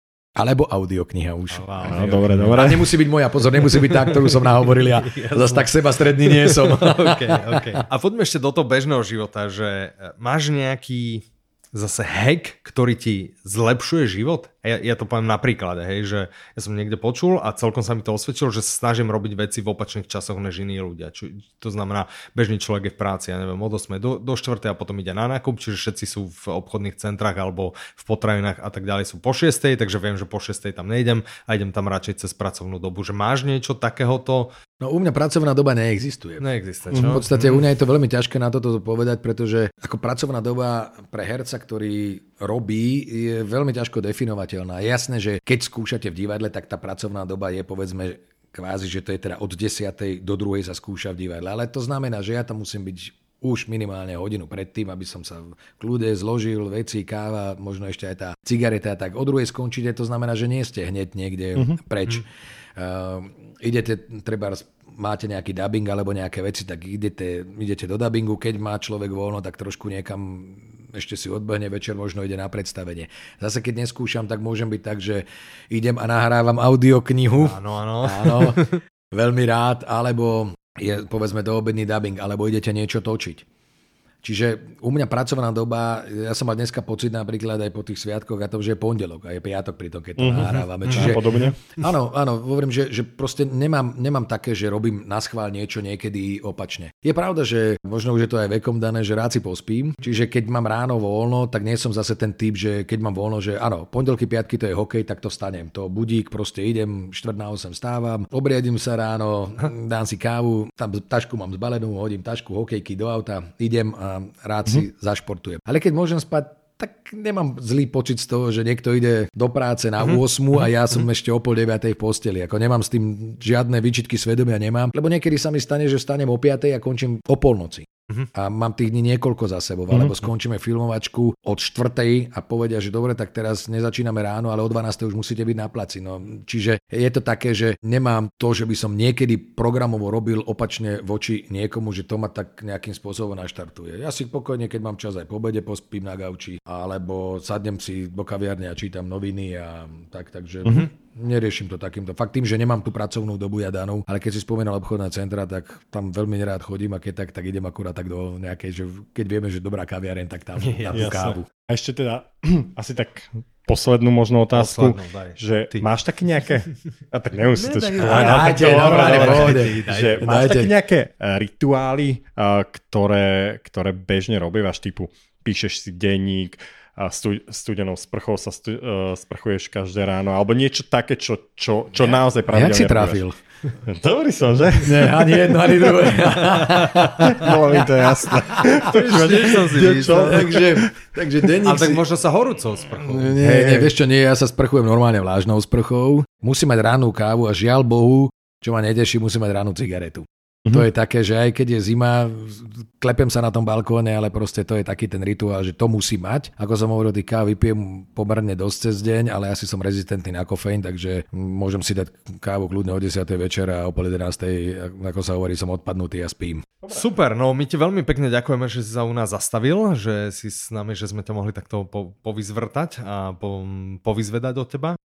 Alebo audiokniha už. Oh, wow. no, dobre, dobre. A nemusí byť moja, pozor, nemusí byť tá, ktorú som nahovoril ja. Zase tak seba stredný nie som. okay, okay. A poďme ešte do toho bežného života, že e, máš nejaký zase hack, ktorý ti zlepšuje život? Ja, ja to poviem na príklade, hej, že ja som niekde počul a celkom sa mi to osvedčilo, že sa snažím robiť veci v opačných časoch než iní ľudia. Čo, to znamená, bežný človek je v práci, ja neviem, od 8 do, do 4 a potom ide na nákup, čiže všetci sú v obchodných centrách alebo v potravinách a tak ďalej sú po 6, takže viem, že po 6 tam nejdem a idem tam radšej cez pracovnú dobu. Že máš niečo takéhoto? No u mňa pracovná doba neexistuje. Neexistuje, čo? V podstate u mňa je to veľmi ťažké na toto povedať, pretože ako pracovná doba pre herca, ktorý robí, je veľmi ťažko definovateľná. Jasné, že keď skúšate v divadle, tak tá pracovná doba je povedzme kvázi, že to je teda od 10. do 2. sa skúša v divadle. Ale to znamená, že ja tam musím byť už minimálne hodinu predtým, aby som sa v kľude zložil veci, káva, možno ešte aj tá cigareta, tak o druhej skončíte, to znamená, že nie ste hneď niekde uh-huh. preč. Uh, idete, treba máte nejaký dubbing alebo nejaké veci, tak idete, idete do dubbingu, keď má človek voľno, tak trošku niekam ešte si odbehne večer, možno ide na predstavenie. Zase keď neskúšam, tak môžem byť tak, že idem a nahrávam audioknihu. Áno, áno. áno veľmi rád, alebo je povedzme do obedný dubbing, alebo idete niečo točiť. Čiže u mňa pracovná doba, ja som mal dneska pocit napríklad aj po tých sviatkoch a to, že je pondelok a je piatok pri tom, keď to uh-huh. nahrávame. Čiže, podobne. Áno, áno, hovorím, že, že proste nemám, nemám také, že robím na schvál niečo niekedy opačne. Je pravda, že možno už je to aj vekom dané, že rád si pospím, čiže keď mám ráno voľno, tak nie som zase ten typ, že keď mám voľno, že áno, pondelky, piatky to je hokej, tak to stanem. To budík, proste idem, 4 na 8 stávam, obriadím sa ráno, dám si kávu, tam tašku mám zbalenú, hodím tašku, hokejky do auta, idem a rád si mm-hmm. zašportujem. Ale keď môžem spať tak nemám zlý počet z toho, že niekto ide do práce na 8 mm-hmm. a ja som mm-hmm. ešte o pol 9 v posteli. Ako nemám s tým žiadne výčitky svedomia, nemám. Lebo niekedy sa mi stane, že stanem o 5 a končím o polnoci. Uh-huh. A mám tých dní niekoľko za sebou, uh-huh. alebo skončíme filmovačku od 4. a povedia, že dobre, tak teraz nezačíname ráno, ale o 12. už musíte byť na placi. No, čiže je to také, že nemám to, že by som niekedy programovo robil opačne voči niekomu, že to ma tak nejakým spôsobom naštartuje. Ja si pokojne, keď mám čas aj po obede, pospím na gauči, alebo sadnem si do kaviarne a čítam noviny a tak, takže... Uh-huh neriešim to takýmto. Fakt tým, že nemám tú pracovnú dobu ja danú, ale keď si spomínal obchodné centra, tak tam veľmi nerád chodím a keď tak, tak idem akurát tak do nejakej, že keď vieme, že dobrá kaviareň, tak tam, tam kávu. A ešte teda asi tak poslednú možno otázku, Poslednú, daj, že ty. máš také nejaké, a tak nemusíš to že máš také nejaké eh, rituály, eh, ktoré, ktoré bežne robívaš, typu píšeš si denník, a stu, studenou sprchou sa stu, uh, sprchuješ každé ráno, alebo niečo také, čo, čo, čo ja, naozaj pravidelne Jak si trafil? Dobrý som, že? Nie, ani jedno, ani druhé. Bolo mi to jasné. Som si myslel. Takže, takže denník Ale tak možno sa horúcou sprchou. Nie, hey, nie, vieš čo, nie, ja sa sprchujem normálne vlážnou sprchou. Musím mať rannú kávu a žiaľ Bohu, čo ma neteší, musím mať rannú cigaretu. Mm-hmm. To je také, že aj keď je zima, klepem sa na tom balkóne, ale proste to je taký ten rituál, že to musí mať. Ako som hovoril, tých káv vypijem pomerne dosť cez deň, ale asi som rezistentný na kofeín, takže môžem si dať kávu kľudne o 10. večera a o pol 11. ako sa hovorí, som odpadnutý a spím. Super, no my ti veľmi pekne ďakujeme, že si sa u nás zastavil, že si s nami, že sme ťa mohli takto po, povyzvrtať a po, povyzvedať od teba.